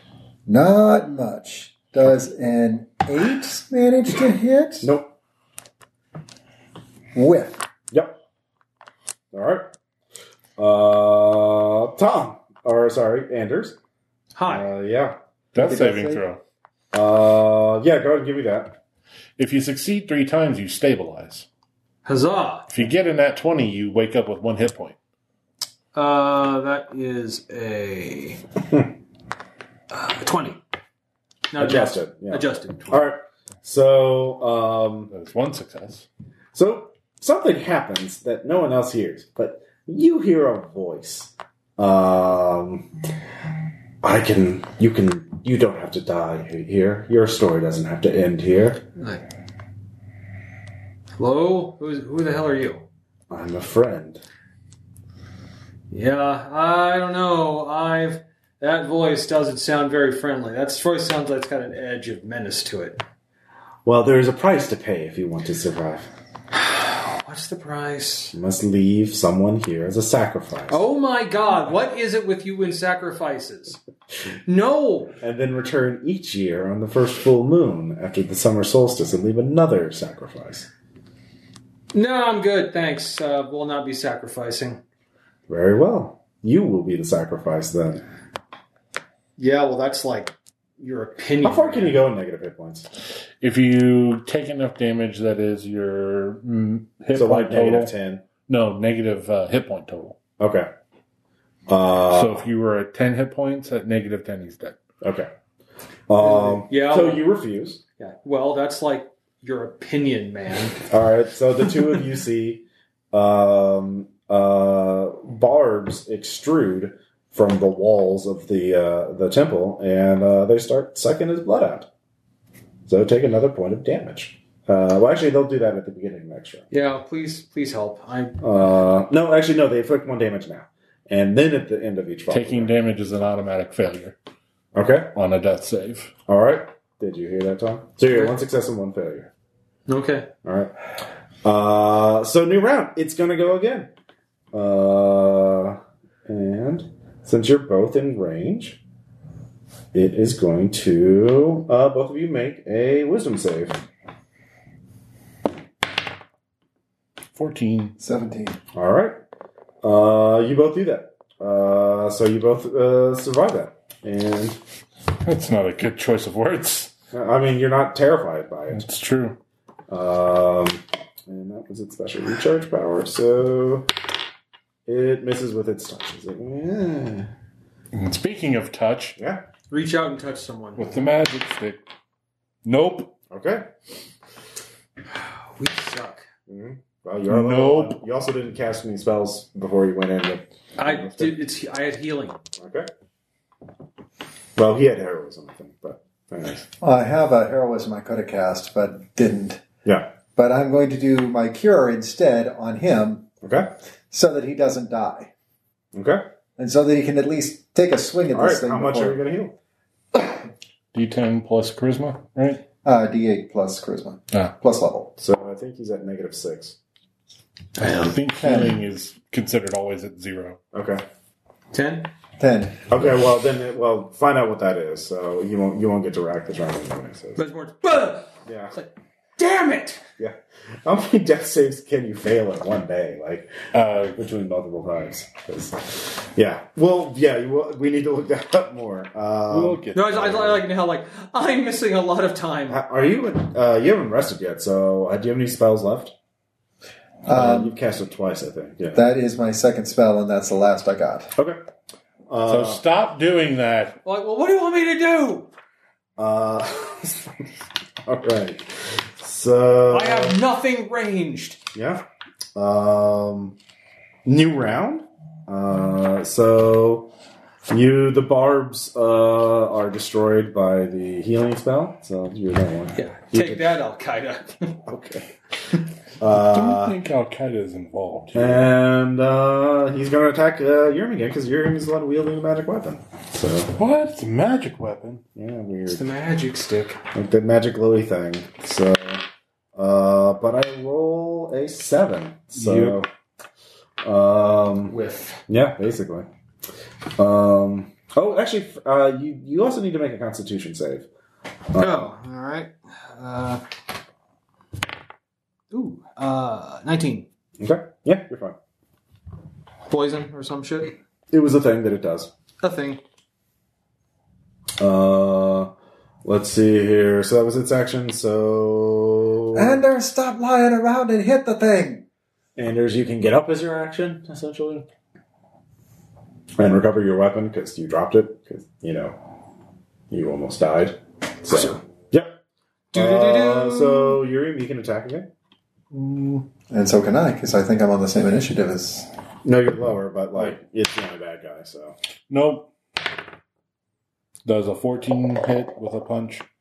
Not much. Does an eight manage to hit? Nope. Whiff. Yep. All right. Uh, Tom. Or, sorry, Anders. Hi. Uh, yeah. Death Did I saving say- throw. Uh, yeah, go ahead and give me that. If you succeed three times, you stabilize. Huzzah. If you get in that 20, you wake up with one hit point. Uh, that is a uh, 20. Not Adjusted. Yeah. Adjusted. 20. All right. So, um, That's one success. so something happens that no one else hears, but you hear a voice. Um, I can. You can. You don't have to die here. Your story doesn't have to end here. Like, hello? Who's, who the hell are you? I'm a friend. Yeah, I don't know. I've that voice doesn't sound very friendly. That voice sounds like it's got an edge of menace to it. Well, there is a price to pay if you want to survive. What's the price? You must leave someone here as a sacrifice, Oh my god, what is it with you and sacrifices? No! and then return each year on the first full moon after the summer solstice and leave another sacrifice. No, I'm good, thanks. Uh, we'll not be sacrificing. Very well. You will be the sacrifice then. Yeah, well, that's like your opinion. How far can you go in negative hit points? If you take enough damage, that is your mm, hit so point like total. negative ten. No, negative uh, hit point total. Okay. Uh, so if you were at 10 hit points, at negative 10, he's dead. okay. Um, Yeah. So you refuse. Yeah, well, that's like your opinion, man. All right. So the two of you see um, uh, barbs extrude from the walls of the uh, the temple, and uh, they start sucking his blood out. So take another point of damage. Uh, well, actually, they'll do that at the beginning of next round. yeah, please, please help. I Uh, no, actually, no. They inflict one damage now, and then at the end of each follow-up Taking round. damage is an automatic failure Okay. on a death save. All right. Did you hear that, Tom? So you're one success and one failure. okay. All right. Uh, so new round. It's gonna go again. Uh, and since you're both in range, it is going to uh, both of you make a wisdom save. 14. 17. All right. Uh, you both do that. Uh, so you both uh, survive that. And That's not a good choice of words. I mean, you're not terrified by it. It's true. Um, and that was its special recharge power, so it misses with its touch. It's like, yeah. And speaking of touch, yeah. Reach out and touch someone. with the magic stick. Nope. Okay. Oh, We suck. Mm-hmm. Well, you are Nope. level one. You also didn't cast any spells before you went in. But, I did. It's I had healing. okay. Well, he had heroism, I think, but anyways. Well, I have a heroism I could have cast, but didn't. yeah. But I'm going to do my cure instead on him Okay. so that he doesn't die. Okay. And so that he can at least take a swing at All right. this thing. How much before- are you going to heal? D10 plus charisma, right? Uh, D8 plus charisma. Ah. Plus level. So I think he's at negative six. I think healing is considered always at zero. Okay. Ten. Ten. Okay, well then, it- well, find out what that is. So you won't you won't get to rack the charm anyway. So. But it's more, "Bah!" Yeah, It's like, damn it! yeah. How many death saves can you fail in one day? Like Uh, between multiple times. 'Cause- Yeah. Well, yeah. You will, we need to look that up more. Um, we'll get No, I, I there. like how like I'm missing a lot of time. are you? Uh, you haven't rested yet, so uh, do you have any spells left? Uh, Um, you've cast it twice, I think. Yeah. that is my second spell, and that's the last I got. okay. so Uh, stop doing that. Like, well, what do you want me to do? uh, all right. So I have nothing ranged. Yeah. Um, new round. Uh, so you the barbs uh, are destroyed by the healing spell. So you're that one. Yeah, You take that, Al Qaeda. Okay. I Uh, Don't think Al Qaeda is involved. here. and uh, he's going to attack uh, Yurm again because Yurm is the one wielding the magic weapon. So What? It's a magic weapon. yeah, weird. the magic stick. like the magic lily thing. So, uh, but I roll a seven. So, um, With yeah, basically. Um, oh, actually, f- uh, you you also need to make a Constitution save. Uh, oh, all right. Uh, ooh, uh, nineteen Okay, yeah, you're fine. poison or some shit. It was a thing that it does. A thing. Uh, let's see here. So that was its action. So Anders, stop lying around and hit the thing. Anders, you can get up as your action essentially, and recover your weapon because you dropped it because you know you almost died. So yep. Uh, Do-do-do-do. so Yuri, you can attack again. And so can I, because I think I'm on the same initiative as. No, you're lower, but like it's not a bad guy. So Nope. Does a 14 hit with a punch?